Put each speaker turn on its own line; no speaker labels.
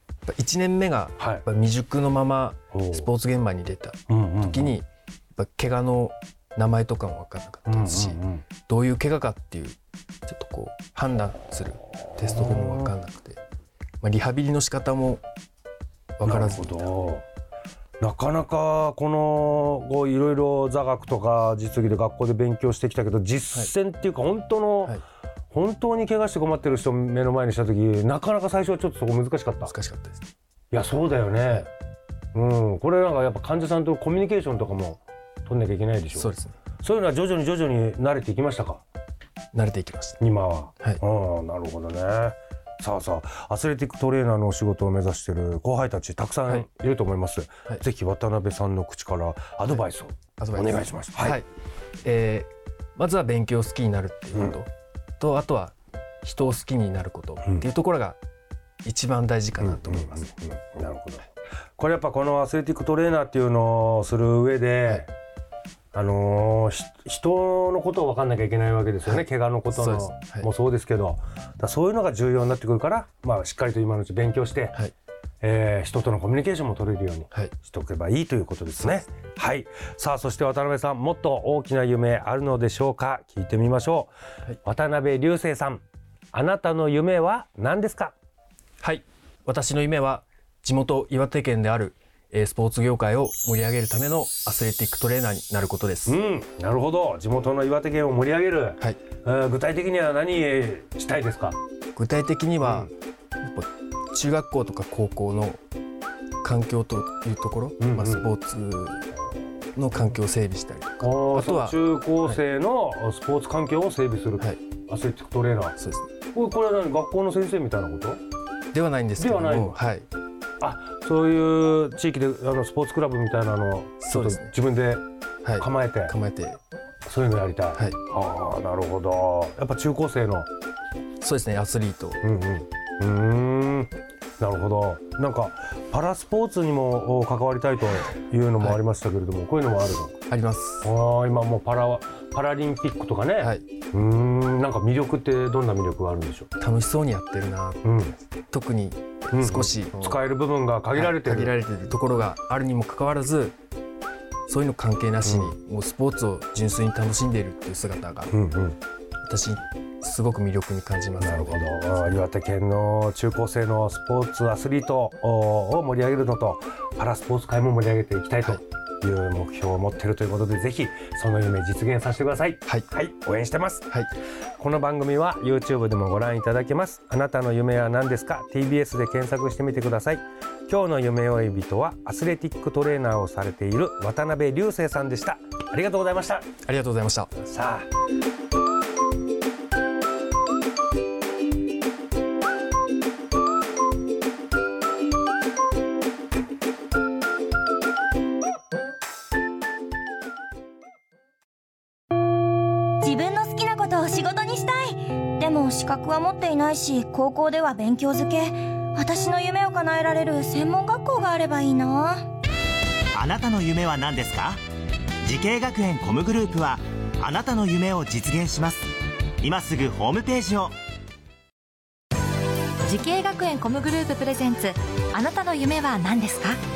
1年目が
はい
やっぱ未熟のまま
おう
スポーツ現場に出た時
時
にやっぱ怪我の名前とかも分からなかったですし、どういう怪我かっていうちょっとこう判断するテストでも分かんなくて、まあ、リハビリの仕方も分からず
な
に
るほどなかなかこのこういろいろ座学とか実技で学校で勉強してきたけど実践っていうか本当の、
はい
本当に怪我して困ってる人を目の前にした時なかなか最初はちょっとそこ難しかったい
難しかったですね
やそうだよね、うんこれなんかやっぱ患者さんとコミュニケーションとかも取んなきゃいけないでしょ
そうですね
そういうのは徐々に徐々に慣れていきましたか
慣れていきました
今は
はい
うんなるほどねさあさあアスレティックトレーナーのお仕事を目指している後輩たちたくさ
は
んい
い
ると思います、
はい
ぜひ渡辺さんの口からアドバイスを、
アドバイ
お
ス
願いします
はい、えーまずは勉強を好きになるっていうこと、とあとは人を好きになることっていうところが一番大事かなと思います、ね
うんうんなるほどこれやっぱこのアスレティックトレーナーっていうのをする上で、
はい
あのーひ人のことを分かんなきゃいけないわけですよね、
はい
怪我のことの
そうですはい
もそうですけどだからそういうのが重要になってくるから、まあ、しっかりと今のうち勉強して、
はい
えー人とのコミュニケーションも取れるように
はい
しておけばいいということですね。はい。さあ、そして渡辺さん、もっと大きな夢あるのでしょうか聞いてみましょう。
はい
渡辺流星さん、あなたの夢は何ですか
はい私の夢は地元岩手県であるえースポーツ業界を盛り上げるためのアスレティックトレーナーになることです、
うん、なるほど。地元の岩手県を盛り上げる。
はい
うん具体的には何したいですか
具体的には、やっぱ中学校とか高校の環境というところ、
うんうん
まあ、スポーツの環境を整備したりとか、
あ
あとは
中高生のスポーツ環境を整備する、
はい
アスレティックトレーナー
そうです
これこれは何学校の先生みたいなこと
ねではないんですけど
ではないの
もはい
あそういう地域であのスポーツクラブみたいなのをち
そう
ょっ
で
と
すね
自分で
はい
構えて、
構えて
そういうのやりたい、
はい
ああなるほどやっぱ中高生の
そうですねアスリート
うんうんうーんなるほどなんかパラスポーツにもお関わりたいというのもありましたけれども、こういうのもある
あります
のああ今もうパラパラリンピックとかね、
はいう
ーんなんか魅力ってどんな魅力があるんでしょ
楽しそうにやってるな
う、うん
特に
うん
少し、
使える部分が限られてる、
はい限られてるところがあるにもかかわらずそういうの関係なしに、もうスポーツを純粋に楽しんでいるっていう姿が、
うんうん、
私すごく魅力に感じます
な
の
るほ
で
どあー岩手県の中高生のスポーツアスリートおを盛り上げるのとパラスポーツ界も盛り上げていきたいと
はい
いう目標を持っているということでぜひその夢実現させてください
はい
はい応援してます
はい
この番組は YouTube でもご覧いただけますあなたの夢は何ですか TBS で検索してみてください今日の夢追い人はアスレティックトレーナーをされている渡辺流星さんでしたありがとうございました
ありがとうございました
さあ
自分の好きなことを仕事にしたいでも資格は持っていないし高校では勉強づけ私の夢を叶えられる専門学校があればいいな
あなたの夢は何ですか時系学園コムグループはあなたの夢を実現します今すぐホームページを
時系学園コムグループプレゼンツあなたの夢は何ですか